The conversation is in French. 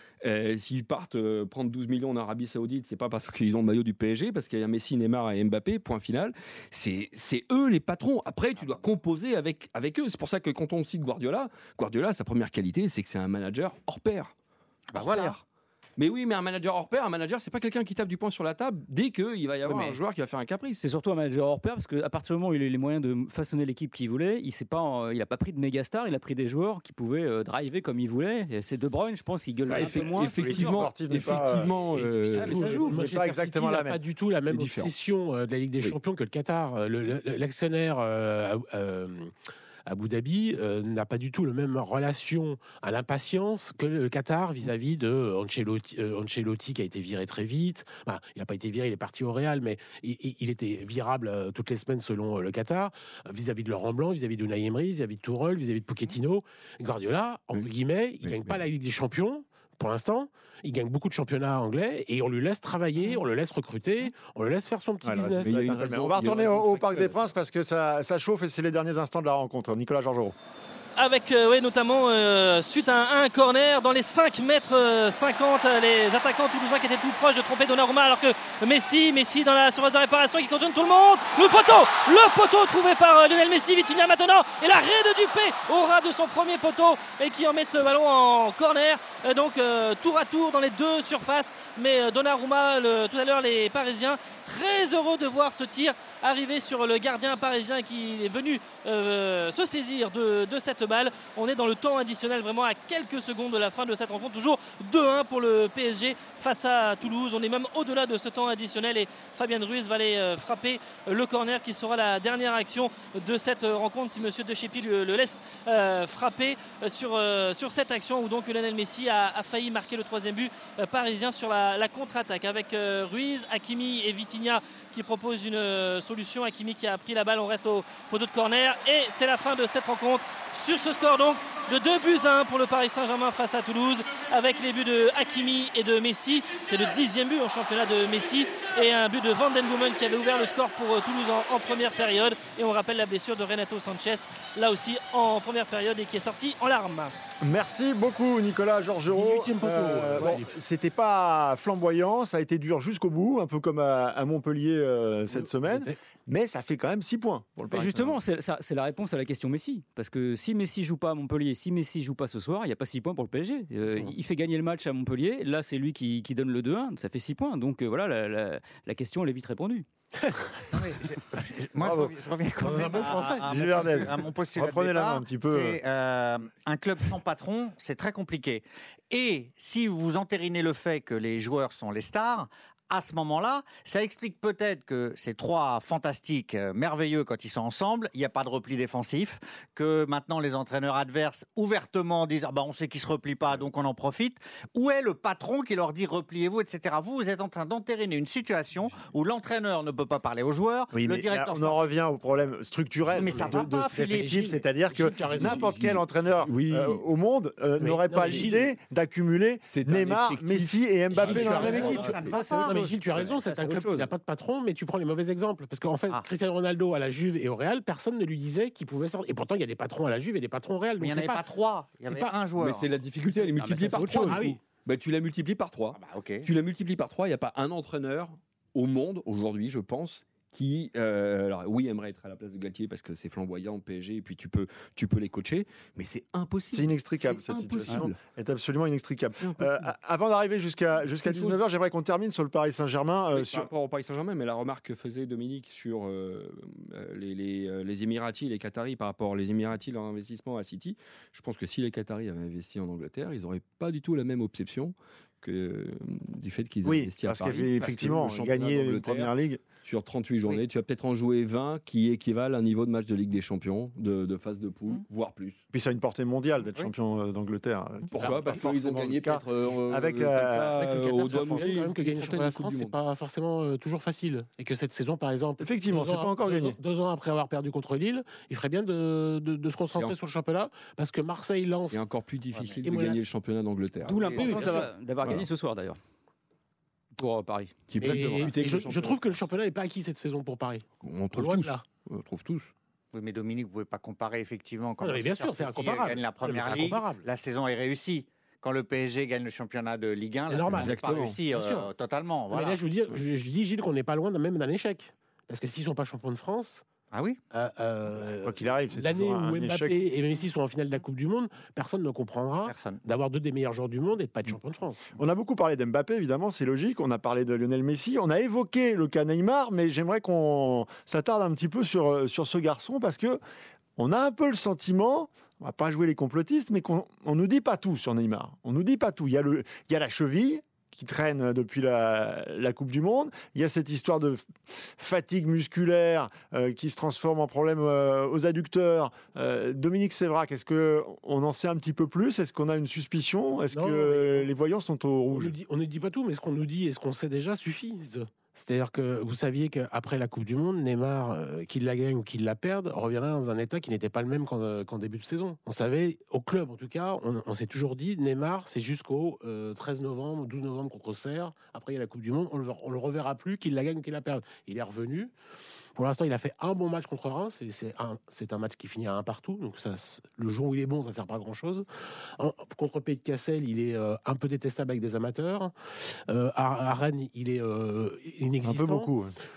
Euh, S'ils partent euh, prendre 12 millions en Arabie Saoudite, c'est pas parce qu'ils ont le maillot du PSG, parce qu'il y a Messi, Neymar et Mbappé, point final. C'est eux les patrons. Après, tu dois composer avec, avec eux. C'est pour ça que quand on cite Guardiola, Guardiola, sa première qualité, c'est que c'est un manager hors pair. Bah voilà. Mais oui, mais un manager hors pair, un manager, c'est pas quelqu'un qui tape du poing sur la table dès qu'il va y avoir Oui, un joueur qui va faire un caprice. C'est surtout un manager hors pair parce qu'à partir du moment où il a eu les moyens de façonner l'équipe qu'il voulait, il n'a pas, euh, il a pas pris de méga stars, il a pris des joueurs qui pouvaient euh, driver comme il voulait. Et C'est De Bruyne, je pense, qui gueule un peu moins. effectivement, sportif n'est pas, effectivement, et- euh, Ah, pas exactement City la même. pas du tout la même obsession euh, de la Ligue des Oui. Champions que le Qatar. Euh, le- le- L'actionnaire euh, euh, Abu Dhabi euh, n'a pas du tout la même relation à l'impatience que le Qatar vis-à-vis de Ancelotti, euh, Ancelotti qui a été viré très vite. Enfin, il n'a pas été viré, il est parti au Real, mais il, était virable euh, toutes les semaines selon le Qatar, vis-à-vis de Laurent Blanc, vis-à-vis de Unai Emery, vis-à-vis de Tourelle, vis-à-vis de Pochettino. Guardiola, en Oui. guillemets, il Oui, gagne pas la Ligue des Champions pour l'instant. Il gagne beaucoup de championnats anglais et on lui laisse travailler, on le laisse recruter, on le laisse faire son petit business. reste, raison-. On va retourner au, Parc des. Princes parce que ça, ça chauffe et c'est les derniers instants de la rencontre. Nicolas Georgerot. Avec euh, notamment euh, suite à un, corner dans les 5 mètres euh, 50 euh, les attaquants toulousains qui étaient tout proches de tromper Donnarumma alors que Messi Messi dans la surface de réparation qui contourne tout le monde. Le poteau le poteau trouvé par euh, Lionel Messi Vitinha maintenant et l'arrêt de Dupé au ras de son premier poteau et qui en met ce ballon en corner. Euh, donc euh, tour à tour dans les deux surfaces. Mais euh, Donnarumma le- tout à l'heure les Parisiens très heureux de voir ce tir arriver sur le gardien parisien qui est venu euh, se saisir de, de cette balle. On est dans le temps additionnel, vraiment à quelques secondes de la fin de cette rencontre. Toujours 2-1 pour le PSG face à Toulouse. On est même au-delà de ce temps additionnel et Fabien Ruiz va aller euh, frapper le corner qui sera la dernière action de cette rencontre si Monsieur De Chepi le, le laisse euh, frapper euh, sur, euh, sur cette action où donc Lionel Messi a, a failli marquer le troisième but euh, parisien sur la, la contre-attaque avec euh, Ruiz, Hakimi et Qui proposent une euh, solution. Hakimi qui a pris la balle, on reste au poteau de corner. Et c'est la fin de cette rencontre. Sur ce score donc de 2 buts à 1 pour le Paris Saint-Germain face à Toulouse avec les buts de Hakimi et de Messi. C'est le dixième but en championnat de Messi et un but de Van Den Boomen qui avait ouvert le score pour euh, Toulouse en, en première période. Et on rappelle la blessure de Renato Sanchez là aussi en première période et qui est sorti en larmes. Merci beaucoup Nicolas Georgerot. 18e poteau, Euh, bon, C'était pas flamboyant, ça a été dur jusqu'au bout, un peu comme à, à Montpellier euh, cette semaine, mais ça fait quand même 6 points pour le Paris justement, c'est la réponse à la question Messi. Parce que si Messi joue pas à Montpellier, si Messi joue pas ce soir, il n'y a pas 6 points pour le PSG. Euh, il fait gagner le match à Montpellier. Là, c'est lui qui, qui donne le 2-1. Ça fait 6 points. Donc euh, voilà, la, la- la question, elle est vite répondue. Moi, je Bravo. reviens, je reviens quand même bon à- français. à, à Gilles mon à postulat Reprenez la un petit peu. Euh, un club sans patron, c'est très compliqué. Et si vous entérinez le fait que les joueurs sont les stars, à ce moment-là, ça explique peut-être que ces trois fantastiques, euh, merveilleux quand ils sont ensemble, il n'y a pas de repli défensif, que maintenant les entraîneurs adverses ouvertement disent ah bah, on sait qu'ils se replient pas, donc on en profite. Où est le patron qui leur dit repliez-vous, etc. Vous, vous êtes en train d'entériner une situation où l'entraîneur ne peut pas parler aux joueurs, Oui, le mais directeur là, on en revient au problème structurel Mais ça de, va de pas, Philippe. c'est-à-dire que n'importe quel entraîneur Oui. euh, au monde euh, n'aurait pas l'idée d'accumuler Neymar, effectif. Messi et Mbappé dans la même équipe. Ça ne Ça, va c'est- pas. Non, mais Gilles, tu as raison, c'est un club qui n'a pas de patron, mais tu prends les mauvais exemples. Parce qu'en fait, Ah. Cristiano Ronaldo à la Juve et au Real, personne ne lui disait qu'il pouvait sortir. Et pourtant, il y a des patrons à la Juve et des patrons au Real. Mais il n'y en c'est avait pas, trois, il y c'est avait pas- un joueur. Mais c'est la difficulté, elle est multipliée ça, par c'est autre 3. chose. Ah oui. Bah, tu l'as multiplié par 3. Ah bah, ok. Tu l'as multiplié par 3, il n'y a pas un entraîneur au monde aujourd'hui, je pense, qui, euh, alors oui, aimerait être à la place de Galtier parce que c'est flamboyant, PSG, et puis tu peux, tu peux les coacher, mais c'est impossible. C'est inextricable cette situation. impossible. est absolument inextricable. Impossible. Euh, avant d'arriver jusqu'à jusqu'à Une chose- 19h, j'aimerais qu'on termine sur le Paris Saint-Germain. euh, sur- Par rapport au Paris Saint-Germain, mais la remarque que faisait Dominique sur les, les, les Émiratis, les Qataris, par rapport aux Émiratis, leur investissement à City, je pense que si les Qataris avaient investi en Angleterre, ils n'auraient pas du tout la même obsession que du fait qu'ils Oui, investi parce à Paris. qu'effectivement, parce que le championnat gagner une première ligue. Sur 38 journées, tu vas peut-être en jouer 20 qui équivalent à un niveau de match de Ligue des Champions, de, de phase de poule, Mm. voire plus. Puis ça a une portée mondiale d'être Oui. champion euh, d'Angleterre. Pourquoi Parce qu'ils ont gagné peut-être euh, Avec la- ça, Avec le euh, Qatar, au que gagner le championnat de France, c'est pas forcément euh, toujours facile. Et que cette saison, par exemple, Effectivement, deux c'est ans pas encore deux gagné. ans- Deux ans après avoir perdu contre Lille, il ferait bien de, de- de se concentrer en- sur le championnat parce que Marseille lance. C'est encore plus difficile de gagner le championnat d'Angleterre. D'où l'importance d'avoir- gagné ce soir d'ailleurs. Pour euh, Paris. Qui peut disputer je, trouve que le championnat n'est pas acquis cette saison pour Paris. On trouve Loin tous. là. On trouve tous. Oui, mais Dominique, vous ne pouvez pas comparer effectivement quand Non, mais bien sûr, c'est City incomparable. gagne la première ligue, la saison est réussie. Quand le PSG gagne le championnat de Ligue 1, C'est la normal. saison n'est pas Bien euh, totalement. Mais là, je, vous dis, je, je dis, Gilles, qu'on n'est pas loin d'un- même d'un échec. Parce que s'ils sont pas champions de France, Ah oui euh, euh, Quoi qu'il arrive, c'est L'année où Mbappé et Messi sont en finale de la Coupe du Monde, personne ne comprendra d'avoir deux des meilleurs joueurs du monde et pas de champion de France. On a beaucoup parlé d'Mbappé, évidemment, c'est logique. On a parlé de Lionel Messi. On a évoqué le cas Neymar, mais j'aimerais qu'on s'attarde un petit peu sur, euh, sur ce garçon parce que on a un peu le sentiment, on va pas jouer les complotistes, mais qu'on on nous dit pas tout sur Neymar. On nous dit pas tout. Il y a, le, il y a la cheville, qui traîne depuis la, Coupe du Monde. Il y a cette histoire de fatigue musculaire euh, qui se transforme en problème euh, aux adducteurs. Euh, Dominique Sévrac, est-ce qu'on en sait un petit peu plus? Est-ce qu'on a une suspicion? Est-ce que les voyants sont au rouge? On ne dit, pas tout, mais ce qu'on nous dit et ce qu'on sait déjà suffit. C'est-à-dire que vous saviez qu'après la Coupe du Monde, Neymar, euh, qu'il la gagne ou qu'il la perde, reviendrait dans un état qui n'était pas le même qu'en euh, début de saison. On savait, au club en tout cas, on, s'est toujours dit, Neymar, c'est jusqu'au 13 euh, novembre, 12 novembre contre Serre. Après, il y a la Coupe du Monde, on le, le reverra plus, qu'il la gagne ou qu'il la perde. Il est revenu. Pour l'instant, il a fait un bon match contre Reims. C'est un, un, match qui finit à un partout. Donc ça, le jour où il est bon, ça ne sert pas à grand chose. contre Pays de Cassel, il est euh, un peu détestable avec des amateurs. Euh, à, Rennes, il est euh, inexistant. Un peu beaucoup.